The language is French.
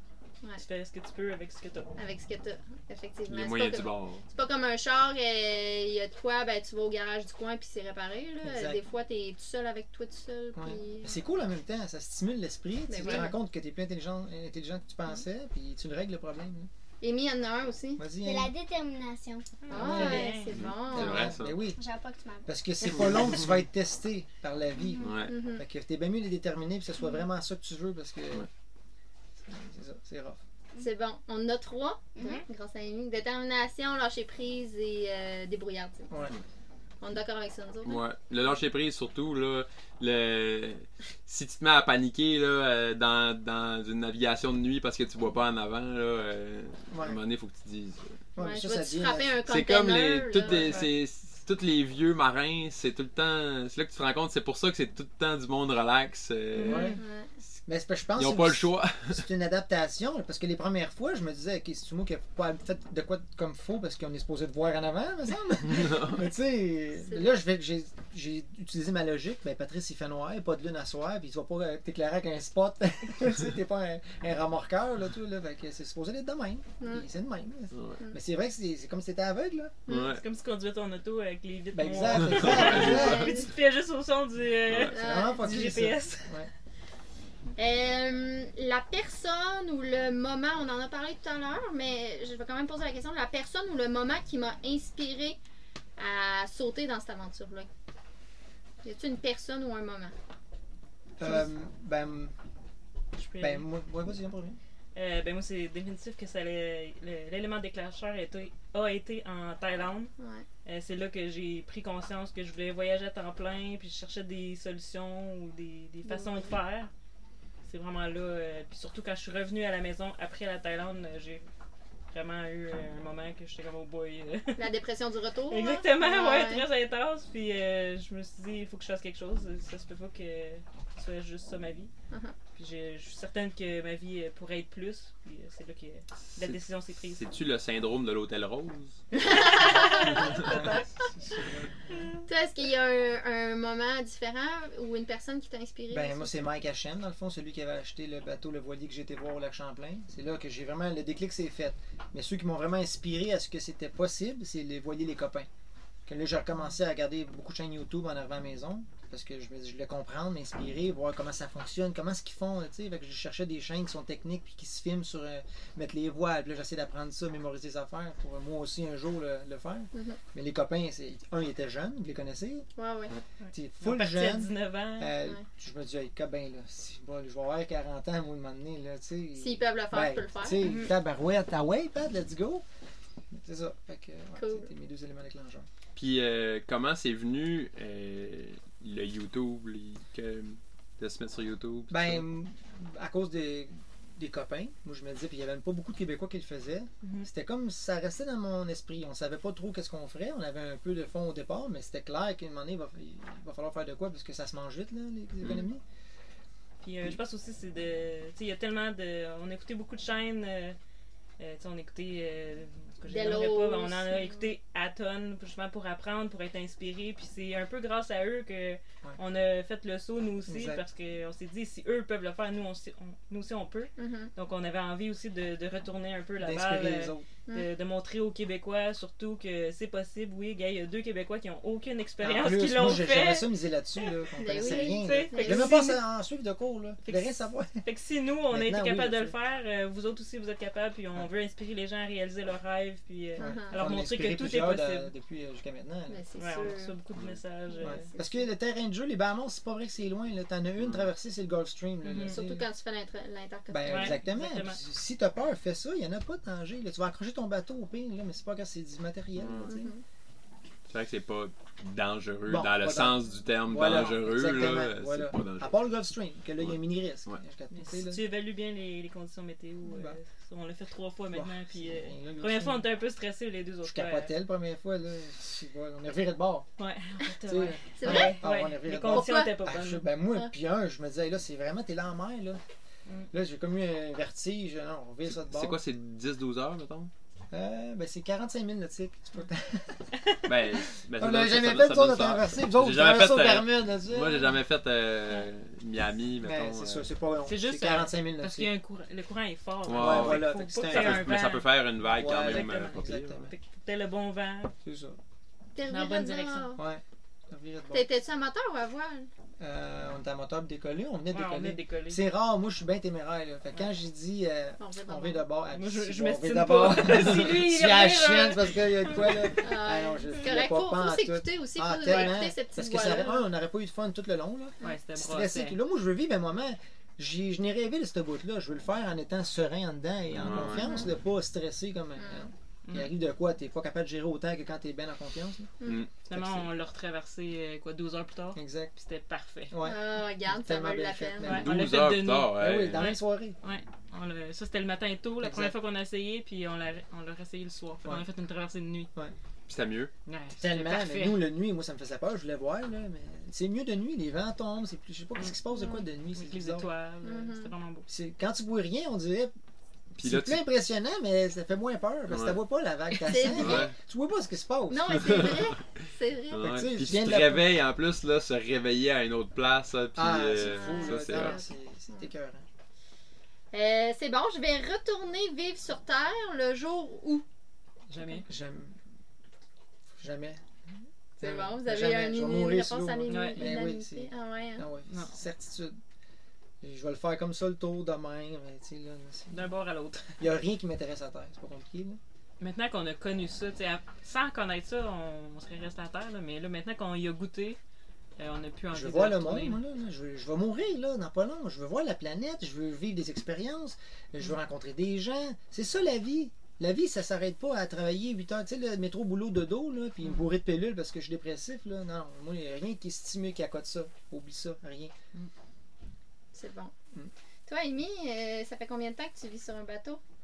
Ouais. tu fais ce que tu peux avec ce que tu as. Avec ce que t'as, effectivement. Les C'est moyens pas du comme- bord. C'est pas comme un char, euh, il y a de quoi, ben tu vas au garage du coin puis c'est réparé, là. Exact. Des fois, t'es tout seul avec toi tout seul, Ouais. puis... Mais C'est cool en même temps, ça stimule l'esprit. Ben Tu te oui. rends compte que tu es plus intelligent, intelligent que tu pensais, puis tu le règles le problème. là. Amy, il y en a un aussi. Vas-y. hein. C'est Annie. la détermination. Ah c'est ouais, bien. c'est bon. C'est vrai, ça. Ben oui, J'avais pas que tu m'appelles. parce que c'est pas long que tu vas être testé par la vie. Ouais. Mhm. Fait que t'es bien mieux de déterminer que ce Mm-hmm. soit vraiment ça que tu veux parce que. Ouais. C'est ça, c'est rough. C'est bon. On en a trois, Mhm. hein, grâce à Amy. Détermination, lâcher prise et euh, débrouillard. Ouais. On est d'accord avec ça, nous autres? hein? Ouais. Le lâcher prise, surtout, là, le... si tu te mets à paniquer là, euh, dans, dans une navigation de nuit parce que tu vois pas en avant, là, euh, à un Ouais. moment donné, faut que tu te dises. Ouais, Ouais, mais je ça, ça vais te vient- frapper un C'est container. comme les, là. toutes les, ouais. c'est- c'est- tous les vieux marins, c'est tout le temps. C'est là que tu te rends compte, c'est pour ça que c'est tout le temps du monde relax. euh, Ouais. Ouais. Mais Ben, c'est parce que je pense Ils n'ont que pas le c'est- choix. C'est une adaptation parce que les premières fois, je me disais, ok, c'est-tu moi qui a pas fait de quoi comme faux parce qu'on est supposé de voir en avant, me semble. Mais tu sais, C'est là, je vais- j'ai j'ai utilisé ma logique. Ben, Patrice, il fait noir, pas de lune à soir, puis tu vas pas euh, t'éclairer avec un spot. tu sais, t'es pas un, un remorqueur, là, tout, là. Fait que c'est supposé d'être de même. Ouais. Puis C'est de même. là. Ouais. Mais c'est vrai que c'est c'est comme si t'étais aveugle, là. Ouais. C'est comme si tu conduisais ton auto avec les vitres. Ben, noires. exact, exact, exact. Puis tu te fais juste au son du, euh, C'est vraiment pas du cool, ça. GPS. Ouais. Euh, la personne ou le moment, on en a parlé tout à l'heure, mais je vais quand même poser la question. La personne ou le moment qui m'a inspiré à sauter dans cette aventure-là. Y a-t-il une personne ou un moment? Euh, ben, Je peux y ben, aller. moi, moi, vas-y, viens pour lui. Euh, ben moi, c'est définitif que ça allait- le- l'élément déclencheur a été, a été en Thaïlande. Ouais. Euh, c'est là que j'ai pris conscience que je voulais voyager à temps plein, puis je cherchais des solutions ou des, des façons de faire. C'est vraiment là. euh, puis surtout quand je suis revenue à la maison après la Thaïlande, euh, j'ai vraiment eu euh, un moment que j'étais comme au boy. euh. La dépression du retour. là? Exactement, ouais, Ouais. très intense. Puis euh, je me suis dit, il faut que je fasse quelque chose. Ça se peut pas que qui soit juste ça ma vie. Mhm. Puis je, je suis certaine que ma vie euh, pourrait être plus. Puis euh, c'est là que la C'est- décision s'est prise. C'est-tu le syndrome de l'hôtel Rose? Toi, est-ce qu'il y a un, un moment différent ou une personne qui t'a inspiré? Ben, aussi? moi, c'est Mike Hachem, dans le fond, celui qui avait acheté le bateau, le voilier que j'étais voir au lac Champlain. C'est là que j'ai vraiment. Le déclic s'est fait. Mais ceux qui m'ont vraiment inspiré à ce que c'était possible, c'est les voiliers Les Copains. Que là, j'ai recommencé à regarder beaucoup de chaînes YouTube en arrivant à la maison. Parce que je, me- je voulais comprendre, m'inspirer, voir comment ça fonctionne, comment ce qu'ils font. Tu sais, Fait que je cherchais des chaînes qui sont techniques puis qui se filment sur euh, mettre les voiles. Puis là, j'essaie d'apprendre ça, mémoriser les affaires pour euh, moi aussi un jour le, le faire. Mhm. Mais les copains, c'est, un, ils étaient jeunes, vous les connaissez. Ouais, ouais. Ils étaient On full partait à jeunes. 19 Ben, ans. Euh, Ouais. Je me dis, hey, Cobin, là, si, bon, je vais avoir 40 ans, moi, un moment donné, là, tu sais. S'ils peuvent le faire, ben, tu peux le faire. Tu sais, Mhm. tabarouette, ah ouais, Pat, let's go. C'est ça. Fait que, ouais, Cool. c'était mes deux éléments déclencheurs. Puis euh, comment c'est venu euh, le YouTube, les- que- de se mettre sur YouTube? tout Ben, m- à cause des, des copains, moi, je me disais, puis il n'y avait même pas beaucoup de Québécois qui le faisaient. Mhm. C'était comme, ça restait dans mon esprit. On savait pas trop qu'est-ce qu'on ferait. On avait un peu de fond au départ, mais c'était clair qu'à un moment donné, il va, il va falloir faire de quoi, parce que ça se mange vite, là, les Mhm. économies. Puis euh, je pense aussi, c'est de. Tu sais, il y a tellement de. On a écouté beaucoup de chaînes. euh, euh, tu sais, on a écouté. euh, en tout cas, je les Bellows. nommerai pas, mais on en a écouté à tonnes, justement pour apprendre, pour être inspiré. Puis c'est un peu grâce à eux que on a fait le saut, nous aussi, Exact. parce qu'on s'est dit, si eux peuvent le faire, nous, on, sait- on- nous aussi, on peut. Mhm. Donc on avait envie aussi de, de retourner un peu la balle. D'inspirer les euh, autres. de, de montrer aux Québécois surtout que c'est possible. Oui, gars, il y a deux Québécois qui n'ont aucune Ah, En expérience plus, qui moi, l'ont j'ai- j'aimerais fait. ça miser là-dessus, là, qu'on Ben connaissait oui, rien. là. tu sais. Fait que Je vais même si- pas en- en suivre de cours, là. Je Fait que vais rien si- savoir. Fait que si nous, on a été Maintenant, oui, capable de je le faire, euh, vous autres aussi, vous êtes capables, puis on veut inspirer les gens à réaliser leurs rêves, puis euh, Mhm. leur On a montrer inspiré que tout est plusieurs possible. de- depuis euh, jusqu'à maintenant. là. Mais c'est Ouais, on sûr. reçoit beaucoup de messages. Ouais. euh, Parce que le terrain de jeu, les Bahamas, c'est pas vrai que c'est loin. là. T'en as une Mm. traversée, c'est le Gulf Stream. là, Mhm. là, tu sais. Surtout quand tu fais l'inter- l'intercontinental. Ben, Ouais, exactement. exactement. Puis Si t'as peur, fais ça. Il n'y en a pas de danger. là. Tu vas accrocher ton bateau au pire, là, mais c'est pas quand c'est du matériel. Mm. tu sais. Mm-hmm. Mhm. C'est vrai que c'est pas dangereux Bon, dans le pas sens du terme Voilà, dangereux, exactement, là. C'est voilà. pas À dangereux. part le Gulf Stream, que là, il y a Ouais. un mini risque. Ouais. jusqu'à- mais tu sais, si là. tu évalues bien les, les conditions météo, euh, Bon. ça, on l'a fait trois fois Bon, maintenant, puis euh, Bah, c'est- le première Gulf fois, Stream. on était un peu stressés les deux autres Je fois. capotais la première fois. Là. Je sais pas, On est reviré de bord. Ouais, euh, en fait, tu ouais. sais. C'est vrai? Ouais, Ah, ouais. on est Les vraiment- conditions n'étaient pas Ah, je- bonnes. ben moi, Ah. puis un, je me disais, hey, là, c'est vraiment, t'es là en mer, là. Mm. Là, j'ai comme eu un vertige. Non, on vire ça de bord. C'est quoi, c'est 10-12 heures, mettons? Euh, ben, c'est 45 000 nautiques. C'est pas tant. ben, ben, ça On donne- n'a Ah, ça- jamais ça- fait ça le tour donne de ça. traversée. Vous autres, J'ai vous jamais traversez au fait, euh, Bermude, là, tu sais. Moi, j'ai jamais fait euh, Miami, Ben, mettons. c'est euh, ça, c'est pas long. C'est juste, C'est 45 000 Parce qu'il y nautiques. a un courant, le courant est fort. Ouais, hein. ouais, Fait voilà. qu'il Fait que faut pas c'est qu'il y un- ait un mais ça vent. peut faire une vague quand Ouais, même. euh, pas exactement, pire. exactement. Fait que t'as le bon vent. C'est ça. T'es Dans la reviré bonne de direction. bord. Ouais. Ça virait de bord. T'étais-tu amateur ou à voile? Euh, on était à moteur décollé, on venait de Ouais, on est décoller. décollé. C'est rare, moi je suis bien téméraire. Là. Fait que quand j'ai dit euh, On revient de on bord. vient de bord, ah, Moi, je, si, je bon, on m'estime vire de pas. bord. si lui, il Si à revient, chienne, euh, c'est parce qu'il y a de quoi là. Ah, non, je- c'est je l'ai correct. pas Faut, pas faut en s'écouter aussi. Ah, Faut tellement. écouter cette Parce petite que ça, voix-là. un, on n'aurait pas eu de fun tout le long là. Ouais, c'était stressé. brossé. Puis là, moi, je veux vivre un moment. J'ai- Je n'ai rêvé de ce bout-là. Je veux le faire en étant serein en dedans et en Ouais, confiance, de pas stresser comme. hein. Il Mm. arrive de quoi T'es pas capable de gérer autant que quand t'es bien en confiance. là. Finalement, on l'a retraversé, euh, quoi, 12 heures plus tard. Puis Exact. c'était parfait. Ouais. Ah, regarde, ça Tellement vaut bien la fait, peine. mais- Ouais, on l'a 12 fait heures de plus tard, nuit. Ben ouais. oui, dans la même soirée. Ouais, on l'a- ça c'était le matin tôt, la Exact. première fois qu'on a essayé, puis on l'a on l'a réessayé le soir. Fait qu'on Ouais. a fait une traversée de nuit. Puis c'était mieux. Ouais, c'était Tellement, parfait. mais nous, la nuit, moi, ça me faisait peur, je voulais voir, là, mais c'est mieux de nuit, les vents tombent, c'est plus, je sais pas ce qui se passe de quoi de nuit, c'est Avec les bizarre. étoiles, euh, Mhm. c'était vraiment beau. C'est- Quand tu vois rien, on dirait, Puis là, c'est tu... plus impressionnant, mais ça fait moins peur, parce que Ouais. tu vois pas la vague, t'as C'est sens, Ouais. tu vois pas ce qui se passe. Non, mais c'est vrai. C'est vrai. Ouais. Fait que, tu sais, Puis je tu viens te de la- réveilles en plus, là, se réveiller à une autre place. là, Puis Ah, c'est euh, fou, ça, là, c'est non, vrai. c'est c'est écœurant. Euh, c'est bon, je vais retourner vivre sur Terre le jour où. Jamais. J'aime. Jamais. C'est Jamais. bon, vous Ben, avez Jamais. un- Je vais une, mourir sous réponse à l'eau, moi. l'uni- Ouais. Ben oui, c'est- l'unanimité. Ah ouais, hein. Ah ouais, Non. certitude. Je vais le faire comme ça le tour demain, mais tu sais, là, c'est- D'un bord à l'autre. il y a rien qui m'intéresse à terre, c'est pas compliqué, là. Maintenant qu'on a connu ça, tu sais, à- sans connaître ça, on, on serait resté à terre, là, mais là, maintenant qu'on y a goûté, euh, on a pu enlever Je veux voir le monde, hein. moi, là. là. Je, veux- je vais mourir, là, dans pas long. Je veux voir la planète, je veux vivre des expériences, je Mm. veux rencontrer des gens. C'est ça, la vie. La vie, ça s'arrête pas à travailler 8 heures. Tu sais, le métro, boulot, dodo, là, Mm. puis me bourrer de pilules parce que je suis dépressif, là. Non, moi, il n'y a rien qui est stimule qui accote ça. Oublie ça, rien. C'est bon. Mm. Toi, Amy, euh, ça fait combien de temps que tu vis sur un bateau?